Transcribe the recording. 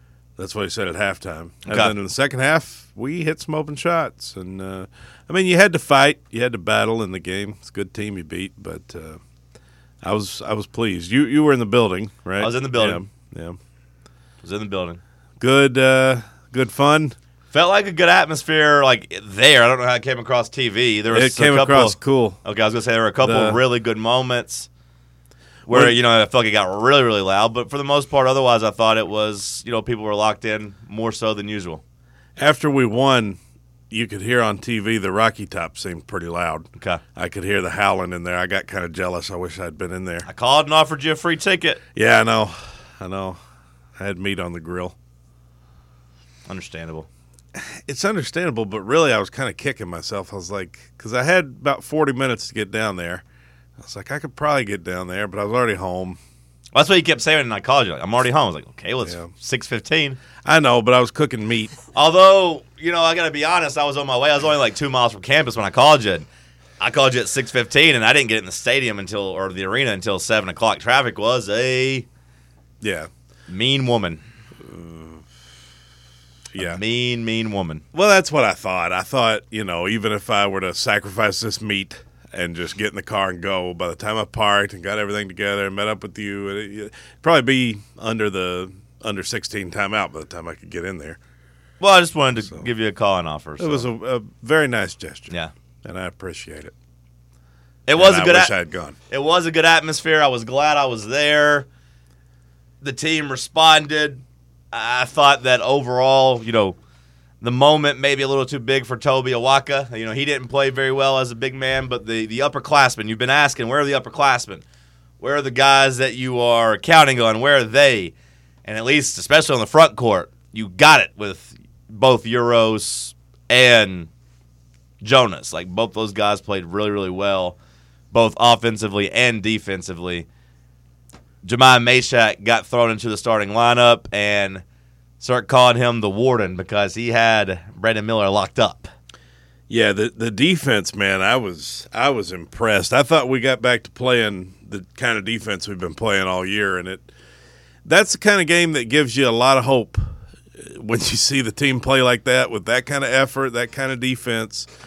That's what he said at halftime. And Okay. then in the second half, we hit some open shots. And, uh, I mean, you had to fight, you had to battle in the game. It's a good team you beat, but uh, I was I was pleased. You you were in the building, right? I was in the building. Yeah. yeah. was in the building. Good uh, good fun. Felt like a good atmosphere, like there. I don't know how it came across TV. There was It a came couple- across cool. Okay, I was gonna say there were a couple The- of really good moments where When- you know I felt like it got really really loud, but for the most part, otherwise I thought it was you know people were locked in more so than usual. After we won, you could hear on TV the Rocky Top seemed pretty loud. Okay, I could hear the howling in there. I got kind of jealous. I wish I'd been in there. I called and offered you a free ticket. Yeah, I know. I know. I had meat on the grill. Understandable. It's understandable, but really, I was kind of kicking myself. I was like, because I had about 40 minutes to get down there. I was like, I could probably get down there, but I was already home. Well, that's what you kept saying, and I called you. Like, I'm already home. I was like, okay, well it's Yeah. six fifteen. I know, but I was cooking meat. Although you know I gotta be honest, I was on my way. I was only like two miles from campus when I called you. I called you at six fifteen, and I didn't get in the stadium until or the arena until seven o'clock. Traffic was a Yeah. mean woman. Yeah. Mean, mean woman. Well, that's what I thought. I thought, you know, even if I were to sacrifice this meat and just get in the car and go, by the time I parked and got everything together and met up with you, it, it'd probably be under the under 16 timeout by the time I could get in there. Well, I just wanted to give you a call and offer. It so. was a, a very nice gesture. yeah. And I appreciate it. It was And a good. I wish at- I had gone. it was a good atmosphere. I was glad I was there. The team responded. I thought that overall, you know, the moment maybe a little too big for Toby Awaka. You know, he didn't play very well as a big man, but the the upperclassmen. You've been asking, where are the upperclassmen? Where are the guys that you are counting on? Where are they? And at least, especially on the front court, you got it with both Euros and Jonas. Like both those guys played really, really well, both offensively and defensively. Jemai Meshack got thrown into the starting lineup, and Sirk called him the warden because he had Brandon Miller locked up. Yeah, the the defense, man, I was I was impressed. I thought we got back to playing the kind of defense we've been playing all year, and it that's the kind of game that gives you a lot of hope uh, when you see the team play like that with that kind of effort, that kind of defense,